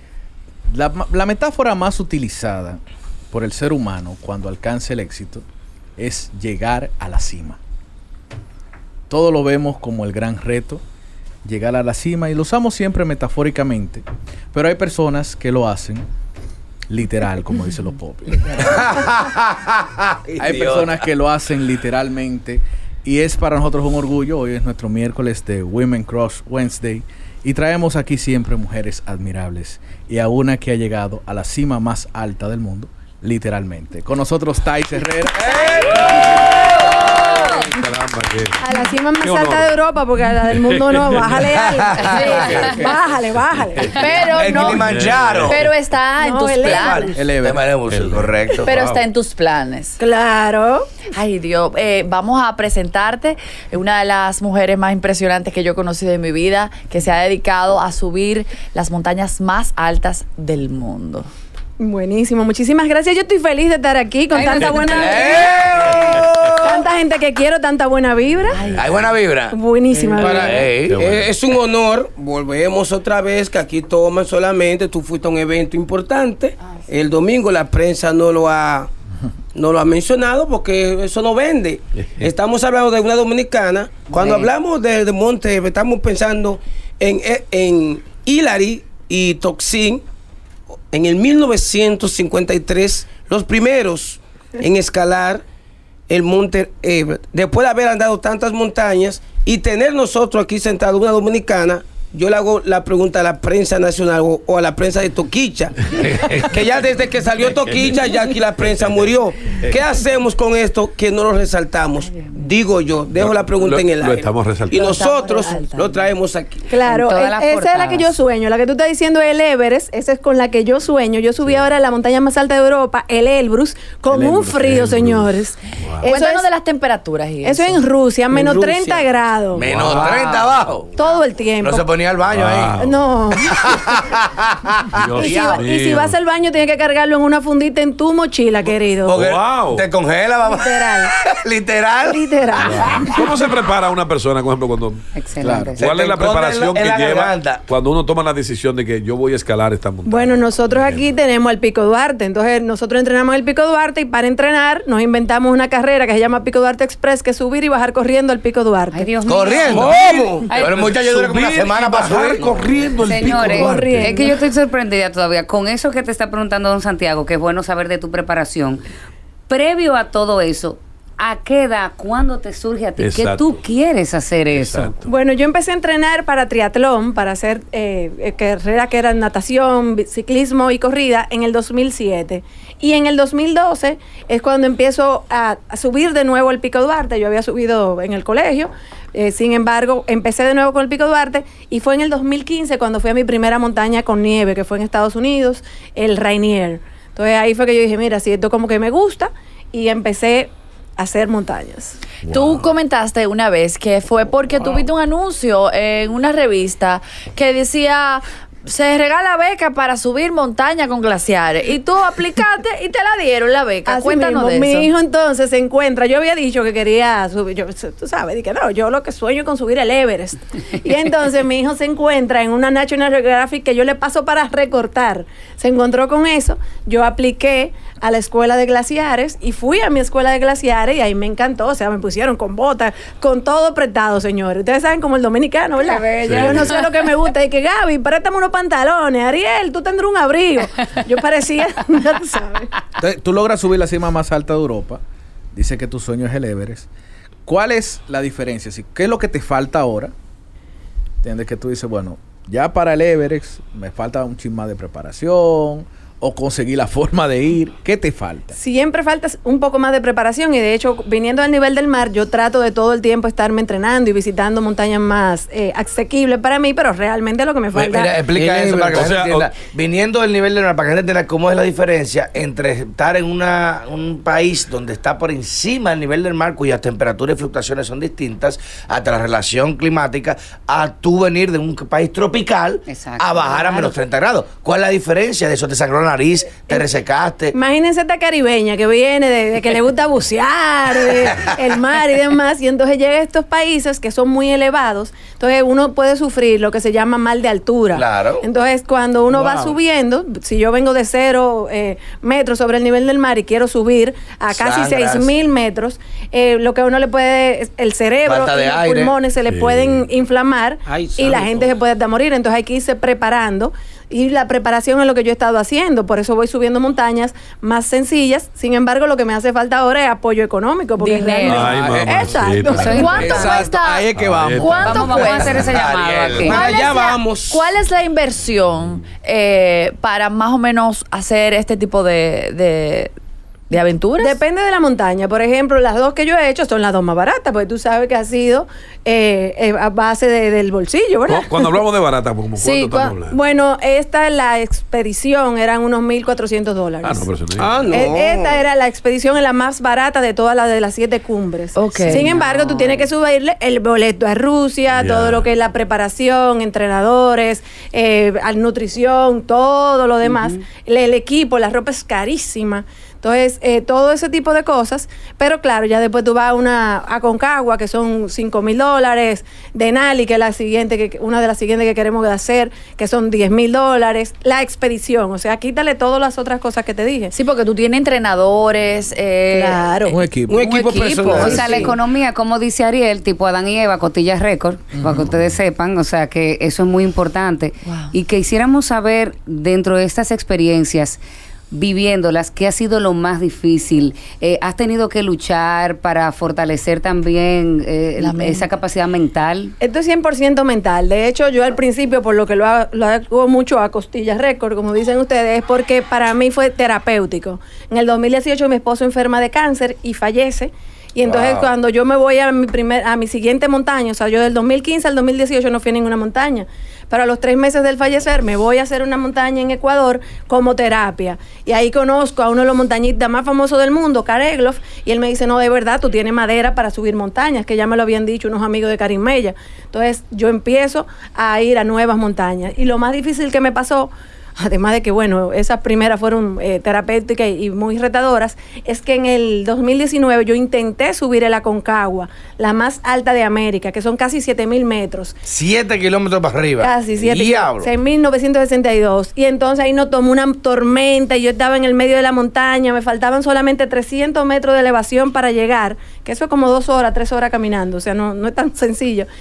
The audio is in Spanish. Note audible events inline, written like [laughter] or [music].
La, la metáfora más utilizada por el ser humano cuando alcanza el éxito es llegar a la cima. Todo lo vemos como el gran reto, llegar a la cima y lo usamos siempre metafóricamente, pero hay personas que lo hacen literal, como dicen los popis. [laughs] Hay personas que lo hacen literalmente y es para nosotros un orgullo. Hoy es nuestro miércoles de Women Cross Wednesday y traemos aquí siempre mujeres admirables y a una que ha llegado a la cima más alta del mundo, literalmente. Con nosotros Thais Herrera. A la cima más alta de Europa, porque a la del mundo no. [laughs] Bájale algo. [laughs] Sí, bájale, bájale. Pero El no. Kilimanjaro. Pero está en No, tus el planes. El Everest. Llamaremos, El- correcto. Pero Wow. está en tus planes. Claro. Ay, Dios. Eh, vamos a presentarte una de las mujeres más impresionantes que yo he conocido en mi vida, que se ha dedicado a subir las montañas más altas del mundo. Buenísimo, muchísimas gracias. Yo estoy feliz de estar aquí con Ay, tanta buena ¡Eh! tanta gente que quiero, tanta buena vibra. Hay buena vibra. Buenísima Para- vibra. Bueno. Eh, es un honor, volvemos otra vez, que aquí toman solamente, tú fuiste a un evento importante, el domingo la prensa no lo ha no lo ha mencionado porque eso no vende. [laughs] Estamos hablando de una dominicana, cuando hablamos de, de Monte, estamos pensando en, en Hillary y Toxin, en el 1953, los primeros en escalar el monte Everest. Después de haber andado tantas montañas y tener nosotros aquí sentado una dominicana, yo le hago la pregunta a la prensa nacional o, o a la prensa de Toquicha, [laughs] que ya desde que salió Toquicha ya aquí la prensa murió. ¿Qué hacemos con esto que no lo resaltamos? Digo yo, dejo Lo- la pregunta lo- en el lo aire. estamos resaltando. Y nosotros lo traemos aquí. Claro, las esa es la que yo sueño. La que tú estás diciendo es el Everest, esa es con la que yo sueño. Yo subí ahora a la montaña más alta de Europa, el Elbrus, con El un frío, Elbrus. señores. Eso Cuéntanos es, de las temperaturas y eso eso. es en Rusia, menos Rusia. 30 grados. Menos 30 abajo. Todo el tiempo. No se ponía al baño ahí. No. Dios y, si va- y si mío. vas al baño, tienes que cargarlo en una fundita en tu mochila, querido. Porque Wow. te congela, mamá. [laughs] Literal. Literal. Literal. ¿Cómo se prepara una persona, por ejemplo, cuando... Excelente. Se ¿Cuál te es la encoge preparación en la- que en la lleva garganta. cuando uno toma la decisión de que yo voy a escalar esta montaña? Bueno, nosotros aquí tenemos el Pico Duarte, entonces nosotros entrenamos en el Pico Duarte y para entrenar nos inventamos una carrera que se llama Pico Duarte Express, que es subir y bajar corriendo al Pico Duarte. Ay, Dios mío. Corriendo. ¿Cómo? Ay, Pero el muchacho dura como una Subir y semana para bajar subir. corriendo el Señores, pico Duarte. Corriendo. Es que yo estoy sorprendida todavía con eso que te está preguntando don Santiago, que es bueno saber de tu preparación. Previo a todo eso, ¿a qué edad, cuándo te surge a ti que Exacto. tú quieres hacer eso? Exacto. Bueno, yo empecé a entrenar para triatlón, para hacer eh, eh, carrera que era natación, ciclismo y corrida en el 2007. Y en el 2012 es cuando empiezo a, a subir de nuevo el Pico Duarte. Yo había subido en el colegio, eh, sin embargo, empecé de nuevo con el Pico Duarte y fue en el 2015 cuando fui a mi primera montaña con nieve, que fue en Estados Unidos, el Rainier. Entonces ahí fue que yo dije, mira, si esto como que me gusta y empecé a hacer montañas. Tú comentaste una vez que fue porque tuviste un anuncio en una revista que decía se regala beca para subir montaña con glaciares y tú aplicaste y te la dieron la beca. Así Cuéntanos mismo, de mi eso. hijo entonces se encuentra, yo había dicho que quería subir, yo, tú sabes, dije, no, yo lo que sueño es con subir el Everest. Y entonces mi hijo se encuentra en una National Geographic que yo le paso para recortar. Se encontró con eso, yo apliqué a la escuela de glaciares y fui a mi escuela de glaciares y ahí me encantó, o sea, me pusieron con botas, con todo apretado, señores. Ustedes saben como el dominicano, ¿verdad? Yo no sé lo que me gusta, y que Gaby, préstame unos pantalones, Ariel, tú tendrás un abrigo. Yo parecía, [laughs] tú sabes. Tú logras subir la cima más alta de Europa. Dice que tu sueño es el Everest. ¿Cuál es la diferencia? Si- ¿Qué es lo que te falta ahora? ¿Entiendes? Que tú dices, bueno, ya para el Everest me falta un chisma de preparación o conseguir la forma de ir. ¿Qué te falta? Siempre falta un poco más de preparación y de hecho, viniendo al nivel del mar, yo trato de todo el tiempo estarme entrenando y visitando montañas más eh, asequibles para mí, pero realmente lo que me falta... Mira, explica eso para que la O sea, gente entienda. Viniendo del nivel de mar, para que la gente entienda cómo es la diferencia entre estar en una, un país donde está por encima del nivel del mar, cuyas temperaturas y fluctuaciones son distintas, hasta la relación climática, a tú venir de un país tropical Exacto. a bajar a menos 30 grados. ¿Cuál es la diferencia de eso? Te sangró la nariz, te resecaste. Imagínense esta caribeña que viene de, de que le gusta bucear, de el mar y demás, y entonces llega a estos países que son muy elevados, entonces uno puede sufrir lo que se llama mal de altura. Claro. Entonces cuando uno va subiendo, si yo vengo de cero eh, metros sobre el nivel del mar y quiero subir a casi seis mil metros, eh, lo que a uno le puede, el cerebro y los aire. pulmones se le Sí. pueden inflamar Ay, y la gente se puede hasta morir, entonces hay que irse preparando. Y la preparación es lo que yo he estado haciendo, por eso voy subiendo montañas más sencillas. Sin embargo, lo que me hace falta ahora es apoyo económico. Porque Dinero. realmente- Ay, Exacto. mamacita. ¿Cuánto Exacto, cuesta? ahí es que vamos. ¿Cuánto Vamos, vamos a cuesta? hacer ese llamado aquí. ¿Cuál allá es la- vamos. ¿Cuál es la inversión eh, para más o menos hacer este tipo de, de, de aventuras? Depende de la montaña. Por ejemplo, las dos que yo he hecho son las dos más baratas, porque tú sabes que ha sido eh, eh, a base de- del bolsillo, ¿verdad? Cu- Cuando hablamos de barata, como Sí, cuánto cua- estamos hablando? Bueno, esta, la expedición, eran unos 1.400 dólares. Ah, no, pero eso no es- Ah, no. Eh, Esta era la expedición en la más barata de todas las de las siete cumbres. Ok. Sin embargo, tú tienes que subirle el boleto a Rusia, todo lo que es la preparación, entrenadores, eh, nutrición, todo lo demás. el, el equipo, la ropa es carísima. Entonces, eh, todo ese tipo de cosas. Pero claro, ya después tú vas a una a Concagua, que son 5 mil dólares. Denali, que es la siguiente, que, una de las siguientes que queremos hacer, que son 10 mil dólares. La expedición, o sea, quítale todas las otras cosas que te dije. Sí, porque tú tienes entrenadores. eh, Claro. Un equipo. Un equipo personal. O sea, la economía, como dice Ariel, tipo Adán y Eva, costillas récord, para que ustedes sepan, o sea, que eso es muy importante. Wow. Y que hiciéramos saber dentro de estas experiencias, viviéndolas, qué ha sido lo más difícil. Eh, ¿Has tenido que luchar para fortalecer también eh, esa capacidad mental? Esto es 100% mental. De hecho, yo al principio, por lo que lo, ha- lo hago mucho a costillas récord, como dicen ustedes, es porque para mí fue terapéutico. En el 2018 mi esposo enferma de cáncer y fallece. Y entonces Wow. cuando yo me voy a mi primer, a mi siguiente montaña, o sea, yo del 2015 al 2018 no fui a ninguna montaña, pero a los tres meses del fallecer me voy a hacer una montaña en Ecuador como terapia. Y ahí conozco a uno de los montañistas más famosos del mundo, Karegloff, y él me dice, no, de verdad, tú tienes madera para subir montañas, que ya me lo habían dicho unos amigos de Karim Mella. Entonces yo empiezo a ir a nuevas montañas. Y lo más difícil que me pasó además de que, bueno, esas primeras fueron eh, terapéuticas y, muy retadoras, es que en el 2019 yo intenté subir el Aconcagua, la más alta de América, que son casi 7000 metros. Siete kilómetros para arriba. Casi siete. Diablo. 6.962. Y entonces ahí nos tomó una tormenta y yo estaba en el medio de la montaña, me faltaban solamente 300 metros de elevación para llegar, que eso es como dos horas, tres horas caminando, o sea, no, no es tan sencillo.